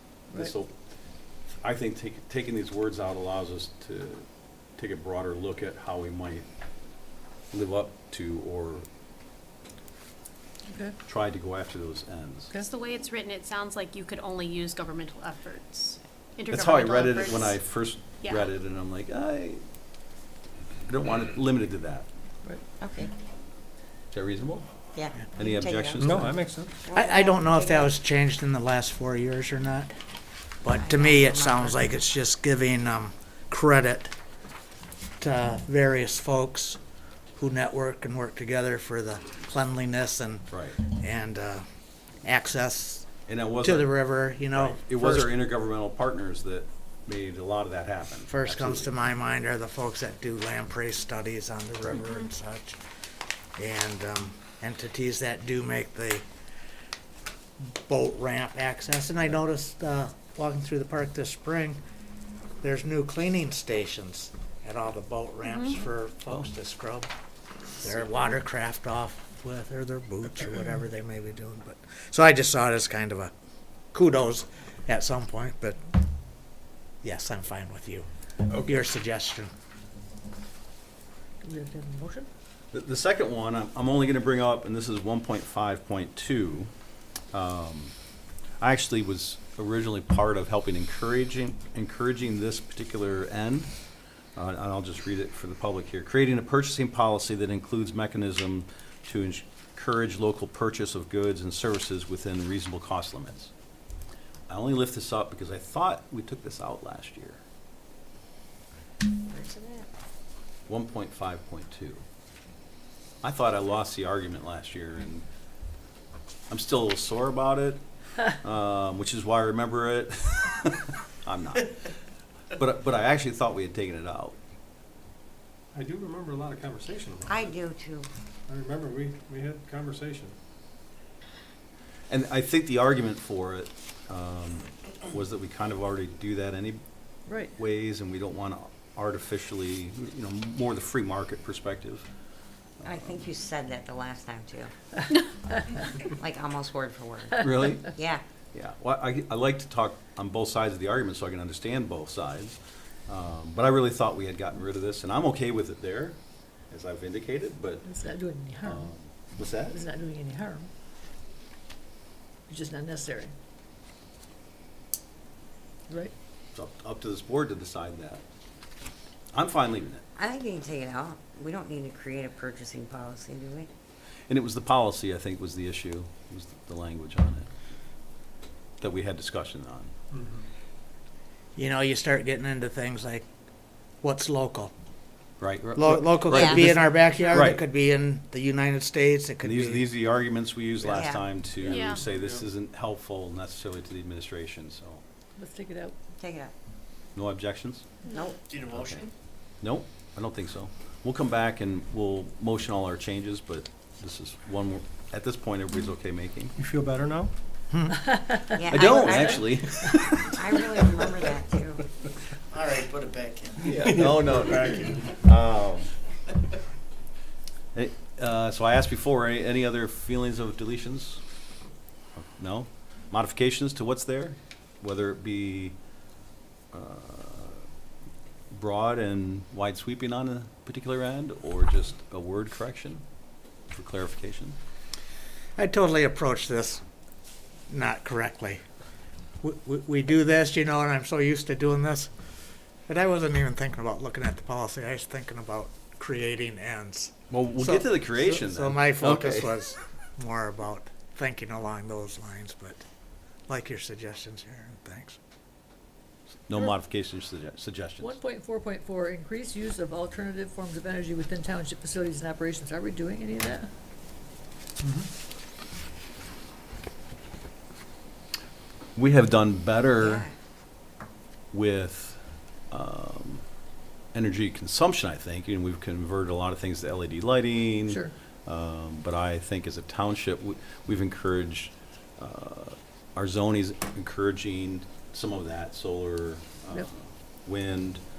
This'll, I think take, taking these words out allows us to take a broader look at how we might live up to or Okay. try to go after those ends. Okay. Because the way it's written, it sounds like you could only use governmental efforts. That's how I intergovernmental read it when efforts. I first Yeah. read it, and I'm like, I, I don't want it limited to that. Okay, Is that reasonable? yeah. Any Take it out. objections? No, to that makes sense. I, I don't know if that was changed in the last four years or not, but to me, it sounds like it's just giving, um, credit to various folks who network and work together for the cleanliness and, Right, and, uh, access and it was, to the our- river, you know. it was our first- intergovernmental partners that made a lot of that happen. First comes to Absolutely. my mind are the folks that do lamprey studies on the river and such. And um, entities that do make the boat ramp access. And I noticed, uh, walking through the park this spring, there's new cleaning stations at all the boat ramps for folks to scrub their watercraft off with, or their boots, or whatever they may be doing. But, so I just saw it as kind of a kudos at some point, but yes, I'm fine with you your suggestion. You have a motion? The, the second one, I'm, I'm only gonna bring up, and this is one point five point two. Um, I actually was originally part of helping encouraging, encouraging this particular end. Uh, and I'll just read it for the public here. Creating a purchasing policy that includes mechanism to ens- encourage local purchase of goods and services within reasonable cost limits. I only lift this up because I thought we took this out last year, one point five point two. I thought I lost the argument last year, and I'm still a little sore about it, um, which is why I remember it. I'm not, but but I actually thought we had taken it out. I do remember a lot of conversation. about I it. do too. I remember we, we had conversation. And I think the argument for it um, was that we kind of already do that anyways, Right. and we don't want to artificially, you know, more the free market perspective. I think you said that the last time too. Like almost word for word. Really? Yeah, Yeah, well, I, I like to talk on both sides of the argument so I can understand both sides. Um, but I really thought we had gotten rid of this, and I'm okay with it there, as I've indicated, but, It's not doing any harm. um, what's that? It's not doing any harm. It's just not necessary. Right? It's up, up to this board to decide that. I'm fine leaving it. I think you can take it out. We don't need to create a purchasing policy, do we? And it was the policy, I think, was the issue, was the language on it, that we had discussion on. You know, you start getting into things like what's local. Right? Lo- local right, could be this- in our backyard. right. It could be in the United States. It could These, be. these are the arguments we used last Yeah. time to Yeah. say this Yeah. isn't helpful necessarily to the administration, so. Let's take it out. Take it out. No objections? Nope. Nope, I don't think so. We'll come back and we'll motion all our changes, but this is one, we're- at this point, everybody's okay making. You feel better now? Hmm. Yeah, I don't, I- actually. I really remember that too. All right, put it back in. No, no, no. Um, uh, So I asked before, any- any other feelings of deletions? No? Modifications to what's there? Whether it be uh, broad and wide sweeping on a particular end, or just a word correction for clarification? I totally approached this not correctly. We, we, we do this, you know, and I'm so used to doing this. But I wasn't even thinking about looking at the policy. I was thinking about creating ends. Well, we'll So- get to the creation. So, so then. my focus Okay. was more about thinking along those lines, but like your suggestions here, thanks. no modifications sugge- suggestions. One point four point four, increased use of alternative forms of energy within township facilities and operations. Are we doing any of that? We have done better Yeah. with um, energy consumption, I think, and we've converted a lot of things to LED lighting. Sure. Um, but I think as a township, we, we've encouraged uh, our zone is encouraging some of that solar, uh, Yep. wind.